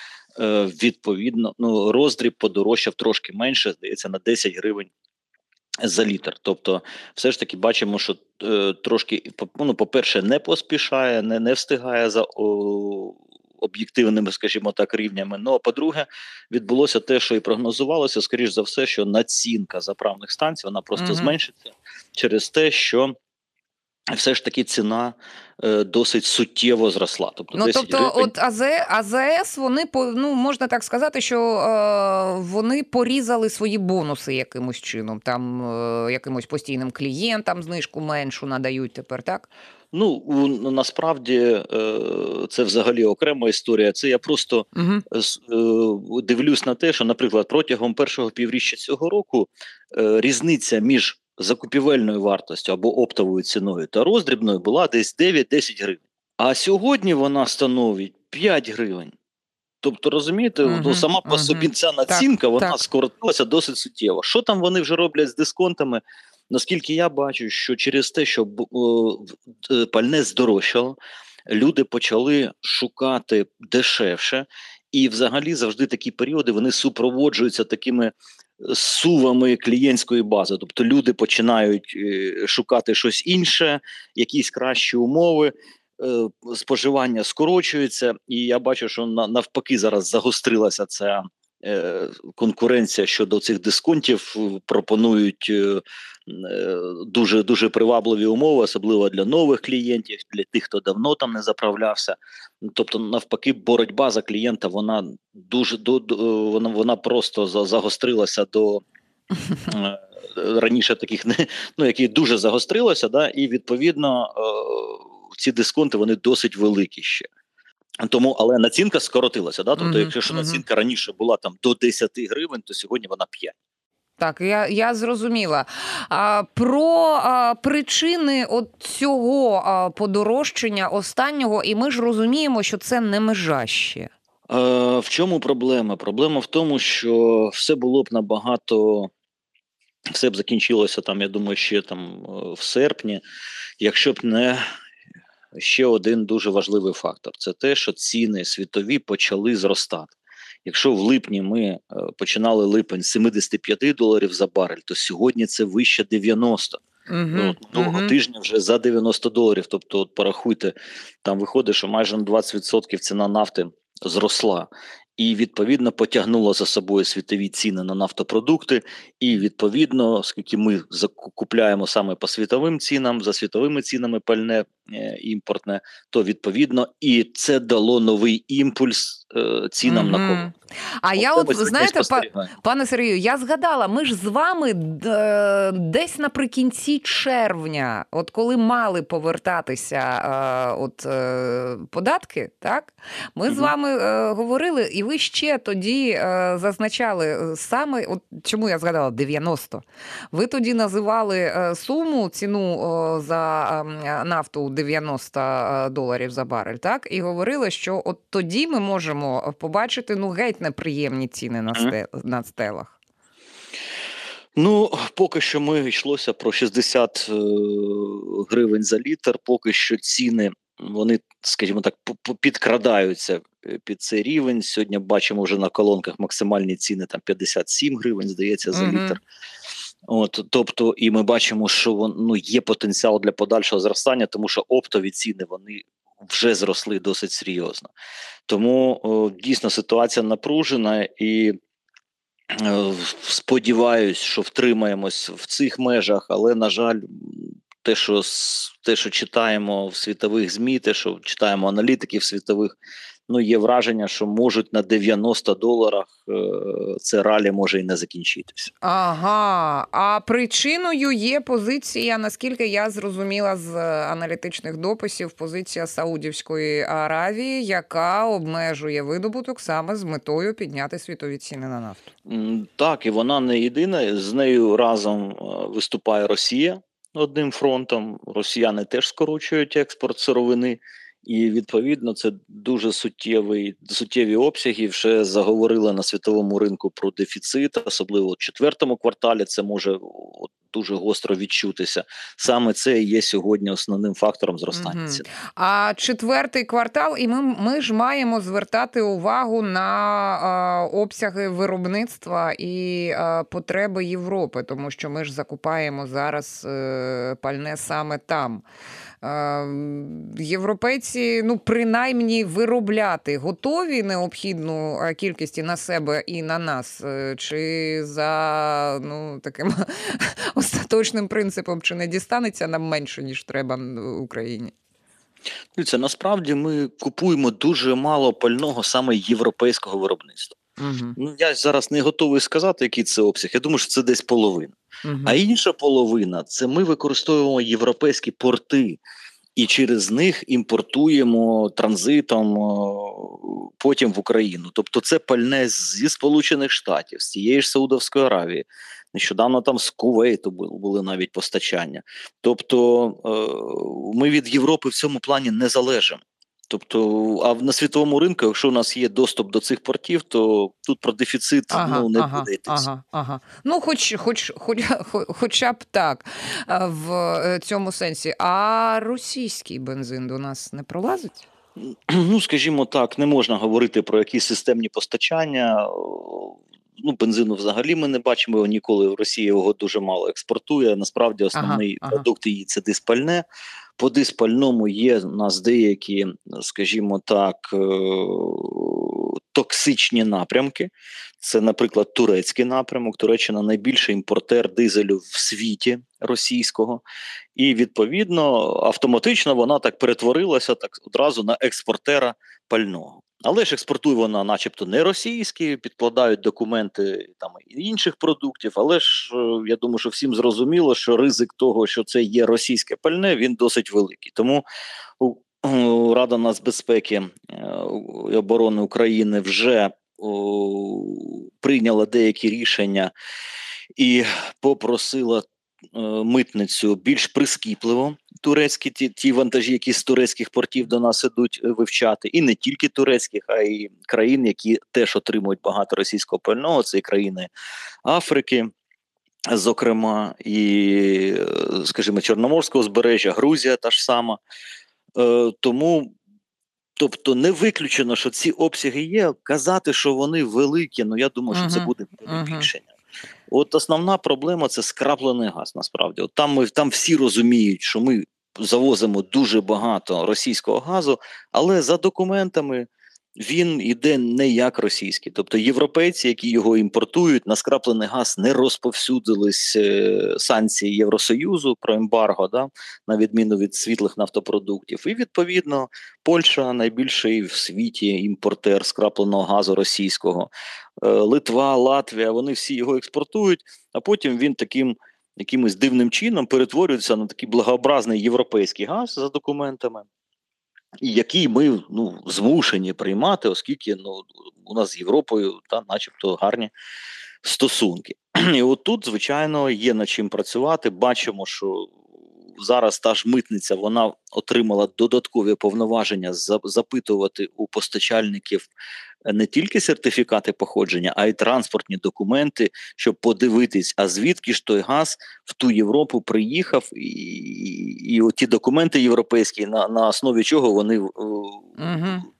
Е, відповідно, ну роздріб подорожчав трошки менше, здається, на 10 гривень за літр. Тобто, все ж таки бачимо, що трошки ну, по-перше, не поспішає, не не встигає за о, об'єктивними, скажімо так, рівнями. Ну а по-друге, відбулося те, що і прогнозувалося, скоріш за все, що націнка заправних станцій вона просто mm-hmm. зменшиться через те, що. Все ж таки ціна е, досить суттєво зросла. Тобто, ну, тобто, гривень... от АЗ, АЗС, вони по ну можна так сказати, що е, вони порізали свої бонуси якимось чином, там е, якимось постійним клієнтам знижку меншу надають тепер, так? Ну насправді е, це взагалі окрема історія. Це я просто угу. дивлюсь на те, що, наприклад, протягом першого півріччя цього року різниця між закупівельною вартостю або оптовою ціною та роздрібною була десь 9-10 гривень. А сьогодні вона становить 5 гривень. Тобто, розумієте, uh-huh, ну, сама по uh-huh. собі ця націнка так, вона так. скоротилася досить суттєво. Що там вони вже роблять з дисконтами? Наскільки я бачу, що через те, що е, пальне здорожчало, люди почали шукати дешевше, і взагалі завжди такі періоди вони супроводжуються такими. Е, сувами клієнтської бази, тобто люди починають е, шукати щось інше, якісь кращі умови, споживання скорочується, і я бачу, що навпаки зараз загострилася ця конкуренція щодо цих дисконтів. Пропонують дуже дуже привабливі умови, особливо для нових клієнтів, для тих, хто давно там не заправлявся. Тобто, навпаки, боротьба за клієнта вона дуже до, вона вона просто загострилася до. Е, раніше таких не ну які дуже загострилося, да, і відповідно е, ці дисконти вони досить великі ще. Тому, але націнка скоротилася. Да? Тобто, mm-hmm. якщо націнка раніше була там до 10 гривень, то сьогодні вона 5. Так, я я зрозуміла. А, Про а, причини от цього а, подорожчання останнього, і ми ж розуміємо, що це не межа ще. Е, В чому проблема? Проблема в тому, що все було б набагато, все б закінчилося там, я думаю, ще там е, в серпні, якщо б не ще один дуже важливий фактор: це те, що ціни світові почали зростати. Якщо в липні ми е, починали липень з 75 доларів за барель, то сьогодні це вище 90. Uh-huh, ну, Того uh-huh. тижня вже за 90 доларів. Тобто, от порахуйте, там виходить, що майже на 20% ціна нафти зросла. І відповідно потягнуло за собою світові ціни на нафтопродукти. І відповідно, оскільки ми закупляємо саме по світовим цінам, за світовими цінами пальне імпортне, то відповідно і це дало новий імпульс е, цінам Мгм. на каву. А я от знаєте, пане Сергію, я згадала, ми ж з вами е, десь наприкінці червня, от коли мали повертатися е, от, е, податки, так ми з вами е, говорили, і ви ще тоді е, зазначали е, саме, от чому я згадала 90. Ви тоді називали е, суму ціну за е, нафту 90 доларів за барель, так і говорили, що от тоді ми можемо побачити ну геть неприємні ціни на сте, на стелах. Ну, поки що ми йшлося про 60 е, гривень за літр. Поки що ціни вони, скажімо так, підкрадаються е, під цей рівень. Сьогодні бачимо вже на колонках максимальні ціни там 57 гривень, здається, за Мгм. літр. От, тобто, і ми бачимо, що вон, ну, є потенціал для подальшого зростання, тому що оптові ціни вони вже зросли досить серйозно. Тому о, дійсно ситуація напружена і. Е, Сподіваюсь, що втримаємось в цих межах, але на жаль, те, що те, що читаємо в світових змі, те, що читаємо аналітиків світових, ну є враження, що можуть на 90 доларах е, це ралі може і не закінчитися. Ага. А причиною є позиція, наскільки я зрозуміла з аналітичних дописів, позиція Саудівської Аравії, яка обмежує видобуток саме з метою підняти світові ціни на нафту. Так, і вона не єдина. З нею разом е, виступає Росія одним фронтом. Росіяни теж скорочують експорт сировини, і відповідно це дуже суттєвий суттєві обсяги. Вже заговорили на світовому ринку про дефіцит, особливо в четвертому кварталі. Це може дуже гостро відчутися. Саме це і є сьогодні основним фактором зростання цін. А четвертий квартал, і ми, ми ж маємо звертати увагу на е, обсяги виробництва і е, потреби Європи, тому що ми ж закупаємо зараз е, пальне саме там. Е, Європейці, ну принаймні, виробляти готові необхідну е, кількість і на себе і на нас, Е, чи за ну таким остаточним принципом, чи не дістанеться нам менше ніж треба м, Україні? Дивіться, насправді ми купуємо дуже мало пального саме європейського виробництва. Угу. Ну я зараз не готовий сказати, який це обсяг. Я думаю, що це десь половина. Угу. А інша половина це ми використовуємо європейські порти. І через них імпортуємо транзитом потім в Україну. Тобто, це пальне зі Сполучених Штатів, з цієї ж Саудовської Аравії. Нещодавно там з Кувейту були, навіть постачання. Тобто, е, ми від Європи в цьому плані не залежимо. Тобто, а на світовому ринку, якщо у нас є доступ до цих портів, то тут про дефіцит Ага, ну, не ага, буде йтися. ага, ага. Ну, хоч, хоч, хоч, хоча б так е, в е, цьому сенсі. А російський бензин до нас не пролазить? Ну, скажімо так, не можна говорити про якісь системні постачання. Ну, бензину взагалі ми не бачимо його ніколи. Росія його дуже мало експортує. Насправді, основний ага. продукт її це диспальне. По диспальному є у нас деякі, скажімо так, е, токсичні напрямки. Це, наприклад, турецький напрямок. Туреччина найбільший імпортер дизелю в світі російського, і відповідно автоматично вона так перетворилася так одразу на експортера пального. Але ж експортує вона, начебто, не російські, підкладають документи там інших продуктів. Але ж е, я думаю, що всім зрозуміло, що ризик того, що це є російське пальне, він досить великий. Тому Рада нацбезпеки е, і оборони України вже прийняла деякі рішення і попросила митницю більш прискіпливо турецькі ті, ті вантажі, які з турецьких портів до нас ідуть е, вивчати, і не тільки турецьких, а й країн, які теж отримують багато російського пального. Це і країни Африки. Зокрема, і, е, скажімо, Чорноморського узбережжя, Грузія та ж сама. Е, тому, тобто, не виключено, що ці обсяги є. Казати, що вони великі, ну я думаю, що це буде перебільшення. От основна проблема це скраплений газ. Насправді, от там ми там всі розуміють, що ми завозимо дуже багато російського газу, але за документами він іде не як російський. Тобто європейці, які його імпортують, на скраплений газ не розповсюдились е, санкції Євросоюзу про ембарго, да, на відміну від світлих нафтопродуктів. І відповідно Польща найбільший в світі імпортер скрапленого газу російського, е, Литва, Латвія. Вони всі його експортують, а потім він таким. Якимось дивним чином перетворюється на такий благообразний європейський газ за документами, який ми ну, змушені приймати, оскільки ну, у нас з Європою та, начебто, гарні стосунки. І отут, звичайно, є над чим працювати. Бачимо, що зараз та ж митниця вона отримала додаткові повноваження запитувати у постачальників не тільки сертифікати походження, а й транспортні документи, щоб подивитись, а звідки ж той газ в ту Європу приїхав, і і, і ті документи європейські, на на основі чого вони угу.